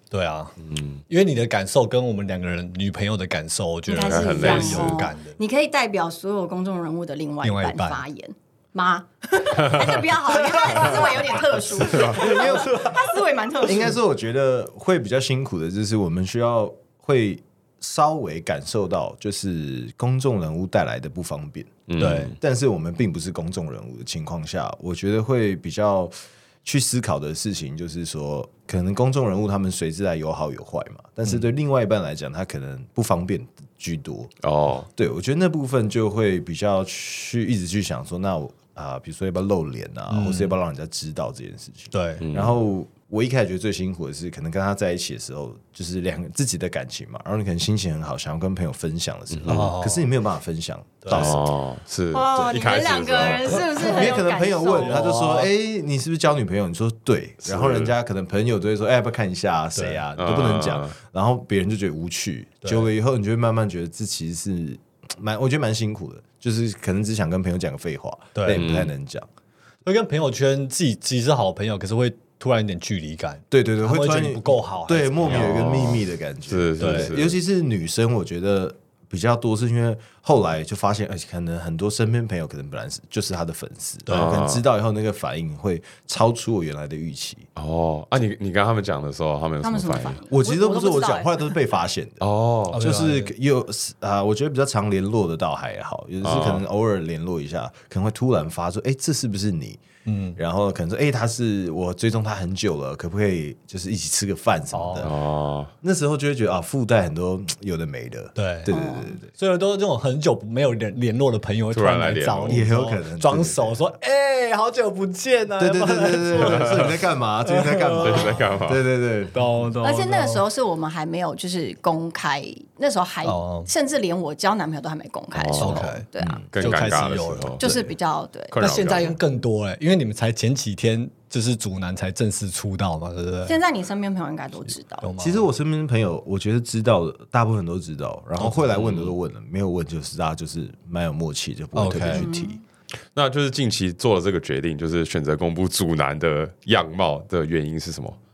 对啊，嗯，因为你的感受跟我们两个人女朋友的感受，我觉应得该是很一类样似有感哦的。。你可以代表所有公众人物的另外一另外一半半发言。 吗？还是不要好了，因为他的思维有点特殊，他思维蛮特殊的。 应该说，我觉得会比较辛苦的，就是我们需要会稍微感受到，就是公众人物带来的不方便。哎对，但是我们并不是公众人物的情况下，我觉得会比较去思考的事情，就是说，可能公众人物他们随之来有好有坏嘛，但是对另外一半来讲，他可能不方便居多。哦，对，我觉得那部分就会比较去一直去想说，那我啊、比如说要不要露脸啊，或是要不要让人家知道这件事情。对，嗯然后我一开始觉得最辛苦的是，可能跟他在一起的时候，就是两个自己的感情嘛，然后你可能心情很好，想要跟朋友分享的时候，可是你没有办法分享到时候。哦，是哦，一你开们始的两时个候人是不是因很为有可能感朋友受？问，他就说哦：“哎、你是不是交女朋友？”你说：“对。”然后人家可能朋友都会说：“哎、要不要看一下、啊、谁啊？”对都不能讲。嗯然后别人就觉得无趣，久了以后，你就会慢慢觉得这其实是蛮，我觉得蛮辛苦的，就是可能只想跟朋友讲个废话，对但也不太能讲。会跟朋友圈自己其实是好朋友，可是会突然有点距离感。对对对，他们会会突然觉得你不够好还对，是怎莫么名样有一个秘密的感觉。是对是是，尤其是女生，我觉得比较多，是因为后来就发现，而且可能很多身边朋友可能本来是就是他的粉丝，然后可能知道以后那个反应会超出我原来的预期。哦啊，你你跟他们讲的时候，他们有他们么什么反反应？应？我其实都不是我知道讲，欸后来都是被发现的。哦，就是有啊、我觉得比较常联络得到还好，有的是可能偶尔联络一下，可能会突然发说，哎、这是不是你？嗯，然后可能说，哎、他是我追踪他很久了，可不可以就是一起吃个饭什么的？哦，那时候就会觉得啊，附带很多有的没的，对对对对对所以都是这种很久没有联联络的朋友，会突然来来联找络你，也有然后可能装对熟说：“哎、好久不见 啊！”对对对对对对，对，说你在干嘛？最近在干嘛？最近在干 嘛对对对， 懂懂。而且那个时候是我们还没有就是公开，那时候还哦甚至连我交男朋友都还没公开的时候哦，OK，对啊，更就尴开始尬的时有了候，就是比较对。困那扰现在比较应该多更多哎、因为你们才前几天就是祖男才正式出道嘛，对不对？现在你身边朋友应该都知道，有吗？其实我身边的朋友，我觉得知道的大部分都知道，然后会来问的都问了，没有问就是大家就是蛮有默契，就不会特别去提。那就是近期做了这个决定，就是选择公布主男的样貌的原因是什么？